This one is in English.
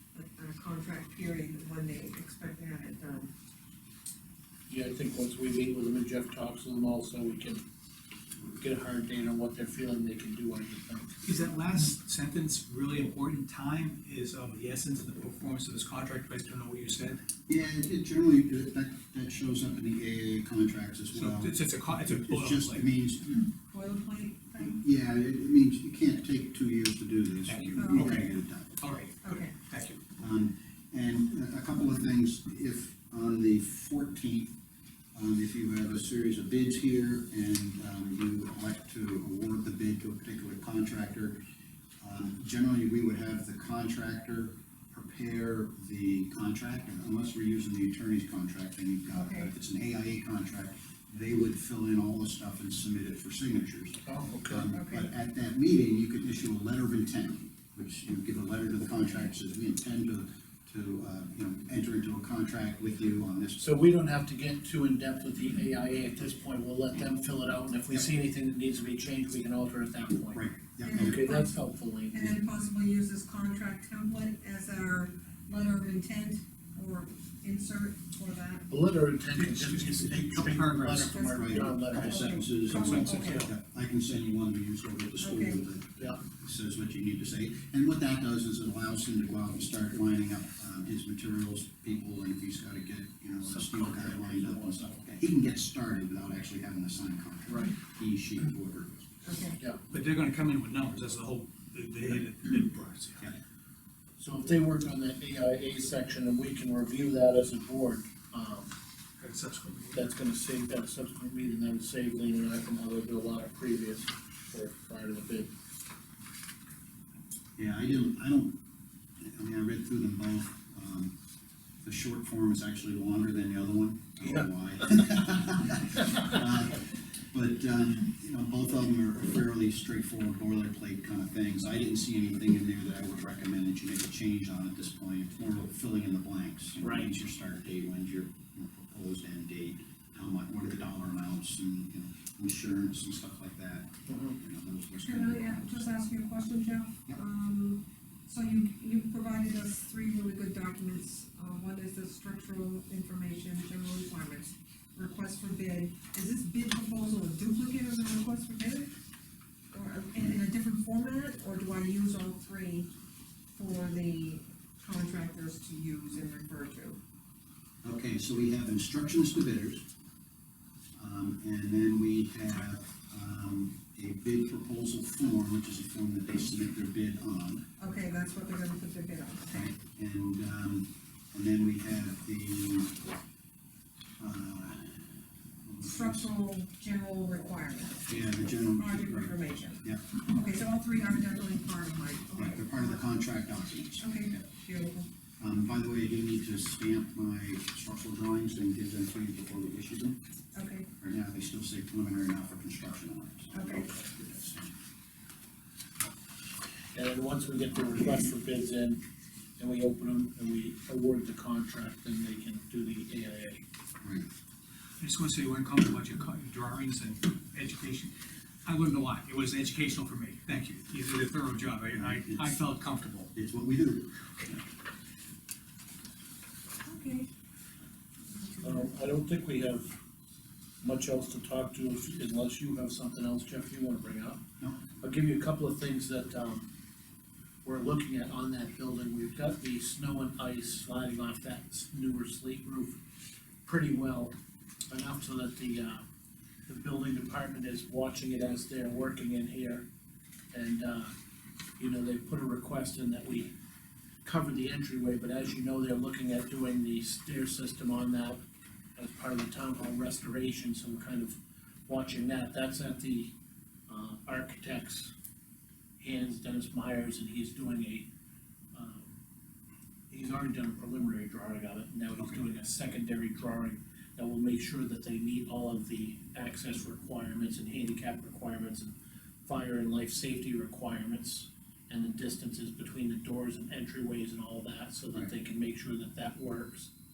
a, a contract period when they expect to have it done. Yeah, I think once we meet with them and Jeff talks to them also, we can get a hard date on what they're feeling they can do, I think. Is that last sentence really important? Time is of the essence of the performance of this contract, based on what you said. Yeah, it it generally, uh, that, that shows up in the AAA contracts as So well. it's, it's a, co- it's a It just boilerplate. means, Boilerplate thing? yeah, it it means you can't take two years to do this. Thank You you. gotta Okay. get it done. All right, good, Okay. thank you. Um, and a- a couple of things, if, on the fourteenth, um, if you have a series of bids here and, um, you elect to award the bid to a particular contractor, um, generally, we would have the contractor prepare the contract, and unless we're using the attorney's contract, then you've got, Okay. if it's an AIA contract, they would fill in all the stuff and submit it for signatures. Oh, Um, Okay. But at that meeting, you could issue a letter of intent, which you give a letter to the contract, says we intend to, to, uh, you know, enter into a contract with you on this. So we don't have to get too in-depth with the AIA at this point, we'll let them fill it out, and if we see anything that needs to be changed, we can alter at that point. Right, yeah, Mm-hmm. Okay, that's helpful, Lean. And then possibly use this contract template as our letter of intent or insert for that. The letter of intent is Just- just just a a couple straight letter paragraphs. from our, right, our a couple letterhead. sentences. and- Couple sentences, Yeah, I can send you one we use over at the school Okay. that Yeah, says what you need to say. And what that does is it allows him to go out and start lining up, um, his materials, people, and if he's gotta get, you know, a steel guy lined up and stuff. He can get started without actually having to sign a contract. Right. He, she, whoever. Okay. yeah. But they're gonna come in with numbers, that's the whole, the, the, the process. Yeah. So if they work on the AIA section and we can review that as a board, um, And subsequent. that's gonna save, that subsequent meeting, that would save Lean and I from having to do a lot of previous work prior to the bid. Yeah, I didn't, I don't, I mean, I read through them both. Um, The short form is actually longer than the other one. I don't know why. Uh, But, um, you know, both of them are fairly straightforward boilerplate kind of things. I didn't see anything in there that I would recommend that you make a change on at this point. It's more of filling in the blanks. You know, Right. When's your start date, when's your you know, proposed end date, how much, what are the dollar amounts and, you know, insurance and stuff like that. You know, those- those kind of Can I uh, things. just ask you a question, Jeff? Yeah. Um, so you, you provided us three really good documents, uh, one is the structural information, general requirements, request for bid, is this bid proposal a duplicate of the request for bid? Or in, in a different format, or do I use all three for the contractors to use and refer to? Okay, so we have instructions to bidders. Um, and then we have, um, a bid proposal form, which is a form that they submit their bid on, Okay, that's what they're gonna put their bid on, okay? right? And, um, and then we have the, uh. Structural general requirements, Yeah, the general. project right, information. Yeah, Okay, so all three are definitely part of my. right, they're part of the contract documents. Okay, beautiful. Um, by the way, I do need to stamp my structural drawings and give them to you before we issue them. Okay, Right now, they still say preliminary now for construction on it. so I don't Okay. know if that's good, so. And then once we get the request for bids in, and we open them, and we award the contract, then they can do the AIA. Right, I just wanna say one comment about your co- drawings and education. I learned a lot, it was educational for me, thank you. You did a thorough job, I, I, I felt comfortable. it's what we do. okay. Um, I don't think we have much else to talk to if- unless you have something else, Jeff, you wanna bring up. No. I'll give you a couple of things that, um, we're looking at on that building. We've got the snow and ice sliding off that s- newer slate roof pretty well, enough so that the, uh, the building department is watching it as they're working in here. And, uh, you know, they put a request in that we cover the entryway, but as you know, they're looking at doing the stair system on that as part of the town hall restoration, so we're kind of watching that. That's at the, uh, architect's hands, Dennis Myers, and he's doing a, um, he's already done a preliminary drawing of it, and now he's Okay. doing a secondary drawing that will make sure that they meet all of the access requirements and handicap requirements and fire and life safety requirements and the distances between the doors and entryways and all that, so that Right. they can make sure that that works.